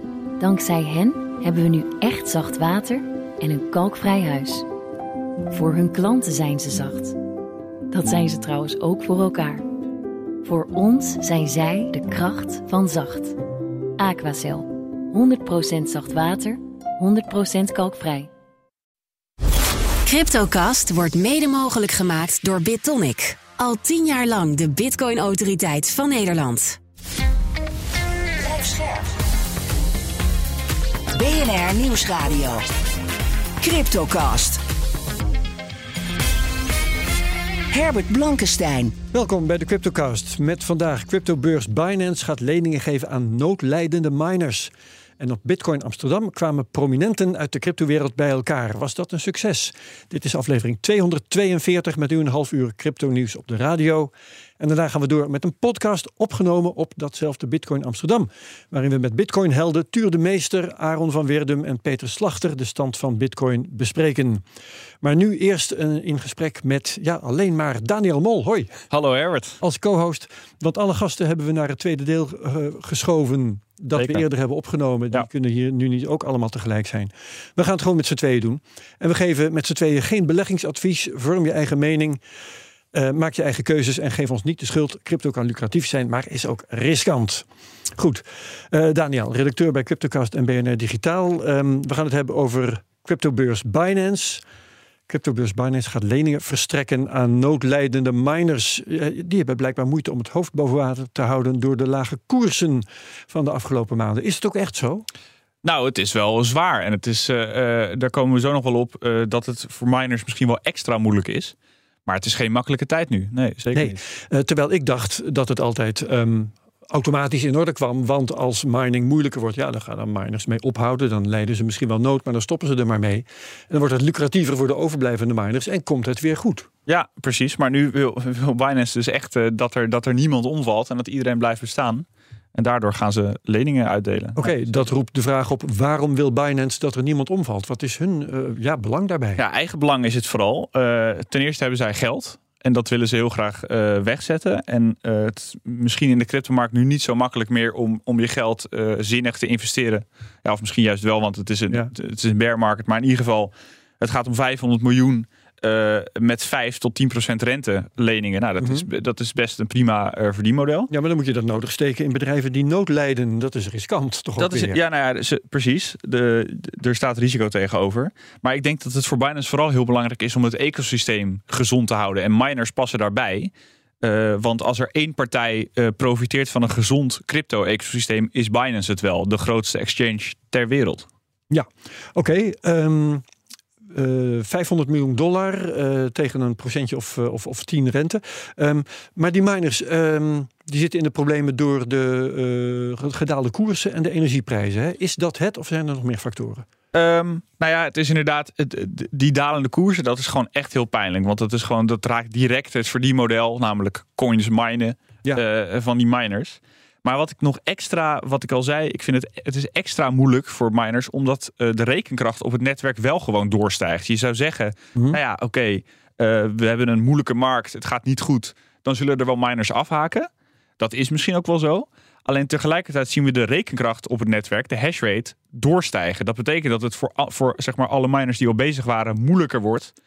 Dankzij hen hebben we nu echt zacht water en een kalkvrij huis. Voor hun klanten zijn ze zacht. Dat zijn ze trouwens ook voor elkaar. Voor ons zijn zij de kracht van zacht. Aquacel. 100% zacht water, 100% kalkvrij. Cryptocast wordt mede mogelijk gemaakt door BitTonic. Al tien jaar lang de Bitcoin-autoriteit van Nederland. Blijf scherp. BNR Nieuwsradio. Cryptocast. Herbert Blankenstein. Welkom bij de Cryptocast. Met vandaag cryptobeurs Binance gaat leningen geven aan noodlijdende miners. En op Bitcoin Amsterdam kwamen prominenten uit de cryptowereld bij elkaar. Was dat een succes? Dit is aflevering 242 met u een half uur crypto nieuws op de radio. En daarna gaan we door met een podcast opgenomen op datzelfde Bitcoin Amsterdam. Waarin we met Bitcoin-helden Tuur de Meester, Aaron van Weerdum en Peter Slachter de stand van Bitcoin bespreken. Maar nu eerst in gesprek met ja, alleen maar Daniel Mol. Hoi. Hallo Herbert. Als co-host. Want alle gasten hebben we naar het tweede deel uh, geschoven dat Zeker. we eerder hebben opgenomen. Die ja. kunnen hier nu niet ook allemaal tegelijk zijn. We gaan het gewoon met z'n tweeën doen. En we geven met z'n tweeën geen beleggingsadvies. Vorm je eigen mening. Uh, maak je eigen keuzes en geef ons niet de schuld. Crypto kan lucratief zijn, maar is ook riskant. Goed. Uh, Daniel, redacteur bij Cryptocast en BNR Digitaal. Um, we gaan het hebben over cryptobeurs Binance. Cryptobeurs Binance gaat leningen verstrekken aan noodlijdende miners. Die hebben blijkbaar moeite om het hoofd boven water te houden door de lage koersen van de afgelopen maanden. Is het ook echt zo? Nou, het is wel zwaar. En het is, uh, uh, daar komen we zo nog wel op, uh, dat het voor miners misschien wel extra moeilijk is. Maar het is geen makkelijke tijd nu. Nee, zeker nee. niet. terwijl ik dacht dat het altijd um, automatisch in orde kwam. Want als mining moeilijker wordt, ja, dan gaan dan miners mee ophouden. Dan leiden ze misschien wel nood, maar dan stoppen ze er maar mee. En dan wordt het lucratiever voor de overblijvende miners en komt het weer goed. Ja, precies. Maar nu wil, wil Binance dus echt uh, dat, er, dat er niemand omvalt en dat iedereen blijft bestaan. En daardoor gaan ze leningen uitdelen. Oké, okay, dat roept de vraag op: waarom wil Binance dat er niemand omvalt? Wat is hun uh, ja, belang daarbij? Ja, eigen belang is het vooral. Uh, ten eerste hebben zij geld. En dat willen ze heel graag uh, wegzetten. En uh, het is misschien in de cryptomarkt nu niet zo makkelijk meer om, om je geld uh, zinnig te investeren. Ja, of misschien juist wel, want het is, een, ja. het is een bear market. Maar in ieder geval, het gaat om 500 miljoen uh, met 5 tot 10 procent rente leningen. Nou, dat, mm -hmm. is, dat is best een prima uh, verdienmodel. Ja, maar dan moet je dat nodig steken in bedrijven die nood lijden. Dat is riskant, toch? Dat is, weer. ja, nou ja, ze, precies. De, de, er staat risico tegenover. Maar ik denk dat het voor Binance vooral heel belangrijk is om het ecosysteem gezond te houden. En miners passen daarbij. Uh, want als er één partij uh, profiteert van een gezond crypto-ecosysteem, is Binance het wel. De grootste exchange ter wereld. Ja, oké. Okay, um... Uh, 500 miljoen dollar uh, tegen een procentje of, uh, of, of 10 rente. Um, maar die miners um, die zitten in de problemen door de uh, gedaalde koersen en de energieprijzen. Hè? Is dat het of zijn er nog meer factoren? Um, nou ja, het is inderdaad, het, die dalende koersen, dat is gewoon echt heel pijnlijk. Want dat is gewoon, dat raakt direct het verdienmodel, namelijk coins minen ja. van die miners. Maar wat ik nog extra, wat ik al zei, ik vind het, het is extra moeilijk voor miners, omdat uh, de rekenkracht op het netwerk wel gewoon doorstijgt. Je zou zeggen, mm-hmm. nou ja, oké, okay, uh, we hebben een moeilijke markt, het gaat niet goed, dan zullen er wel miners afhaken. Dat is misschien ook wel zo. Alleen tegelijkertijd zien we de rekenkracht op het netwerk, de hashrate, doorstijgen. Dat betekent dat het voor, voor zeg maar, alle miners die al bezig waren moeilijker wordt